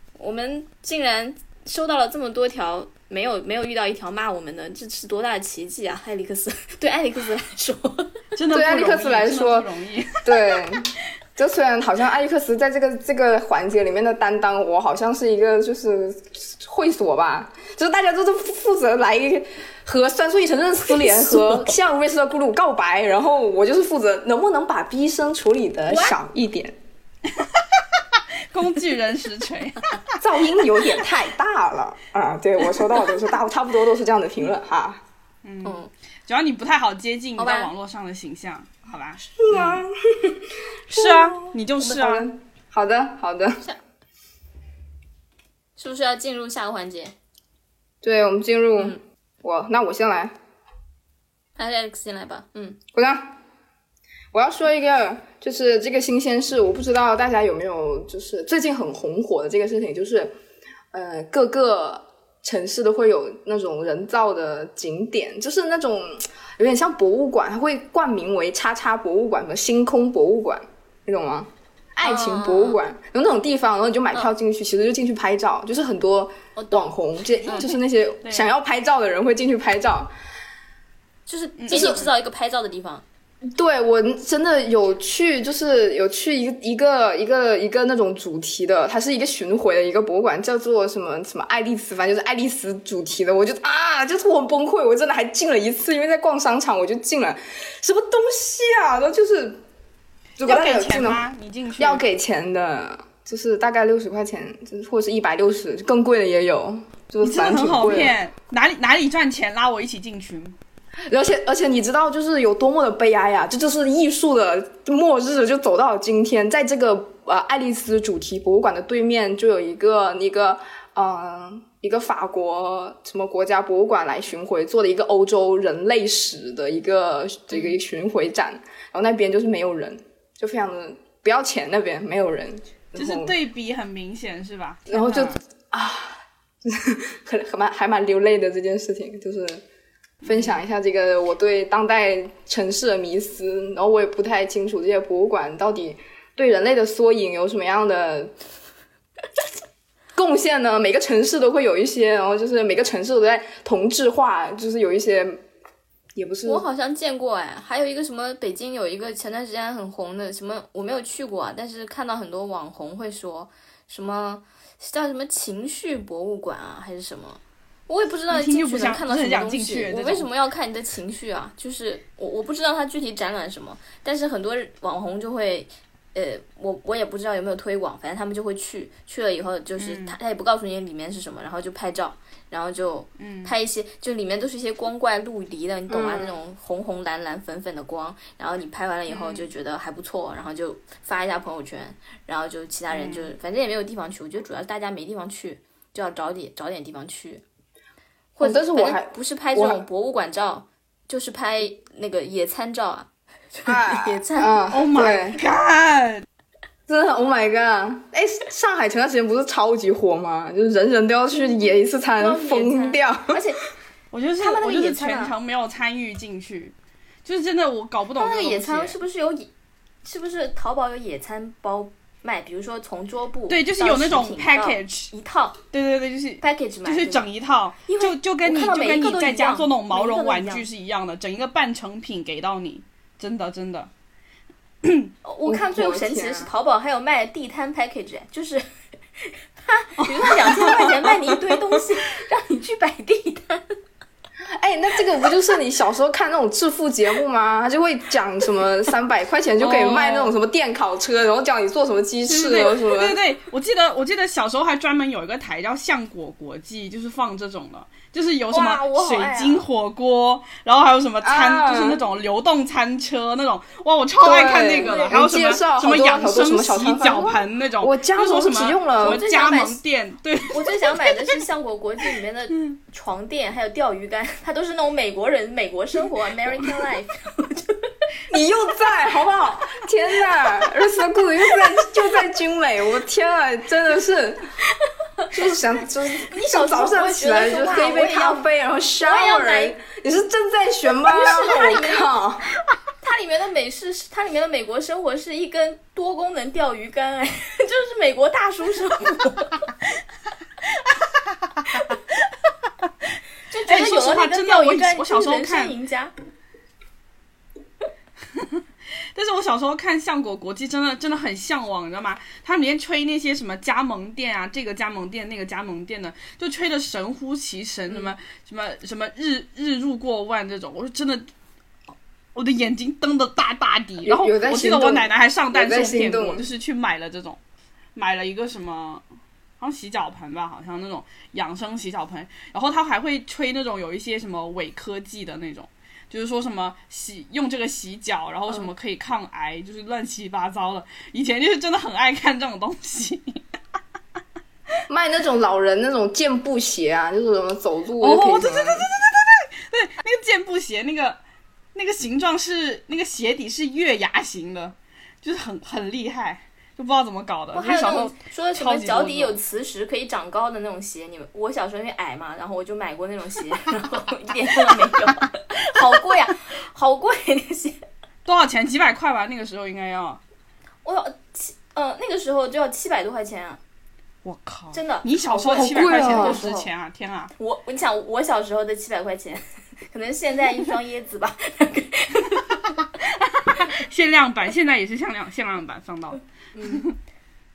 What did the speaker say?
我们竟然收到了这么多条。没有没有遇到一条骂我们的，这是多大的奇迹啊！艾利克斯，对艾利克斯来说，真的对艾利克斯来说不容易。对，就虽然好像艾利克斯在这个这个环节里面的担当，我好像是一个就是会所吧，就是大家都是负责来和三岁城镇撕联和向瑞斯的咕噜告白，然后我就是负责能不能把逼声处理的少一点。工具人实锤，噪音有点太大了啊！对我收到的都是大，差不多都是这样的评论哈。嗯，主要你不太好接近你在网络上的形象，好吧？是啊？是啊，你就是啊。好的，好的。是不是要进入下个环节？对，我们进入我，那我先来。Alex 先来吧。嗯，鼓掌。我要说一个，就是这个新鲜事，我不知道大家有没有，就是最近很红火的这个事情，就是，呃，各个城市都会有那种人造的景点，就是那种有点像博物馆，它会冠名为“叉叉博物馆”和“星空博物馆”，你懂吗？爱情博物馆有那种地方，然后你就买票进去，其实就进去拍照，就是很多网红，这就是那些想要拍照的人会进去拍照，就是就是制造一个拍照的地方。对我真的有去，就是有去一个一个一个一个那种主题的，它是一个巡回的一个博物馆，叫做什么什么爱丽丝，反正就是爱丽丝主题的。我就啊，就是我崩溃，我真的还进了一次，因为在逛商场，我就进了，什么东西啊？然后就是要给钱吗？你进去要给钱的，就是大概六十块钱，就是或者是一百六十，更贵的也有，就是真的很好骗。哪里哪里赚钱？拉我一起进群。而且而且你知道就是有多么的悲哀呀！这就是艺术的末日，就走到了今天。在这个呃爱丽丝主题博物馆的对面，就有一个一个嗯一个法国什么国家博物馆来巡回做的一个欧洲人类史的一个这个巡回展，然后那边就是没有人，就非常的不要钱，那边没有人，就是对比很明显是吧？然后就啊，很很蛮还蛮流泪的这件事情，就是。分享一下这个我对当代城市的迷思，然后我也不太清楚这些博物馆到底对人类的缩影有什么样的 贡献呢？每个城市都会有一些，然后就是每个城市都在同质化，就是有一些也不是。我好像见过哎，还有一个什么北京有一个前段时间很红的什么，我没有去过啊，但是看到很多网红会说什么叫什么情绪博物馆啊，还是什么，我也不知道进去能看到什么东西。我为什么要看你的情绪啊？就是我我不知道它具体展览什么，但是很多网红就会。呃，我我也不知道有没有推广，反正他们就会去，去了以后就是他他也不告诉你里面是什么，然后就拍照，然后就拍一些，就里面都是一些光怪陆离的，你懂吗？那种红红蓝蓝粉粉的光，然后你拍完了以后就觉得还不错，然后就发一下朋友圈，然后就其他人就反正也没有地方去，我觉得主要大家没地方去，就要找点找点地方去，或者反正不是拍这种博物馆照，就是拍那个野餐照啊。野餐，Oh my god！真的 Oh my god！哎，上海前段时间不是超级火吗？就是人人都要去野一次餐，疯掉。而且 我觉得他们那个野餐全程没有参与进去，就是真的我搞不懂。他那个野餐是不是有野？是不是淘宝有野餐包卖？比如说从桌布对，就是有那种 package 一套。对对对，就是 package 就是整一套，就就跟你就跟你在家做那种毛绒玩具是一样的，整一个半成品给到你。真的真的，我看最神奇的是淘宝还有卖地摊 package，就是 他比如说两千块钱卖你一堆东西，让你去摆地摊。哎，那这个不就是你小时候看那种致富节目吗？他就会讲什么三百块钱就可以卖那种什么电烤车，然后教你做什么鸡翅什么。对对，我记得我记得小时候还专门有一个台叫相果国际，就是放这种的。就是有什么水晶火锅，然后还有什么餐，就是那种流动餐车那种，哇，我超爱看那个。的。还有什么什么养生洗脚盆那种，我家什么用了，什么加盟店，对。我最想买的是 相果国际里面的床垫，还有钓鱼竿，它都是那种美国人美国生活 American life。你又在好不好？天哪，日思裤又在就在精美，我天啊，真的是。就是想，就是你想早上起来就喝一杯咖啡，然后 shower。你是正在学吗？我靠！它里面的美式，它里面的美国生活是一根多功能钓鱼竿，哎，就是美国大叔生活。就觉得有了那根钓鱼竿，就是人生赢家。但是我小时候看相果国际真的真的很向往，你知道吗？他里面吹那些什么加盟店啊，这个加盟店那个加盟店的，就吹的神乎其神，什么什么什么日日入过万这种，我说真的，我的眼睛瞪得大大的。然后我记得我奶奶还上当受骗过，就是去买了这种，买了一个什么，好像洗脚盆吧，好像那种养生洗脚盆，然后他还会吹那种有一些什么伪科技的那种。就是说什么洗用这个洗脚，然后什么可以抗癌，就是乱七八糟的。以前就是真的很爱看这种东西，卖那种老人那种健步鞋啊，就是什么走路哦，对对对对对对对对，那个健步鞋，那个那个形状是那个鞋底是月牙形的，就是很很厉害。就不知道怎么搞的。还有那种说什么脚底有磁石可以长高的那种鞋，你们我小时候因为矮嘛，然后我就买过那种鞋，然后一点用都没有，好贵啊，好贵那个鞋。多少钱？几百块吧，那个时候应该要。我七呃那个时候就要七百多块钱啊！我靠，真的？你小时候七百块钱多值钱啊！天啊！我你想我小时候的七百块钱，可能现在一双椰子吧。限量版，现在也是限量限量版上到。嗯，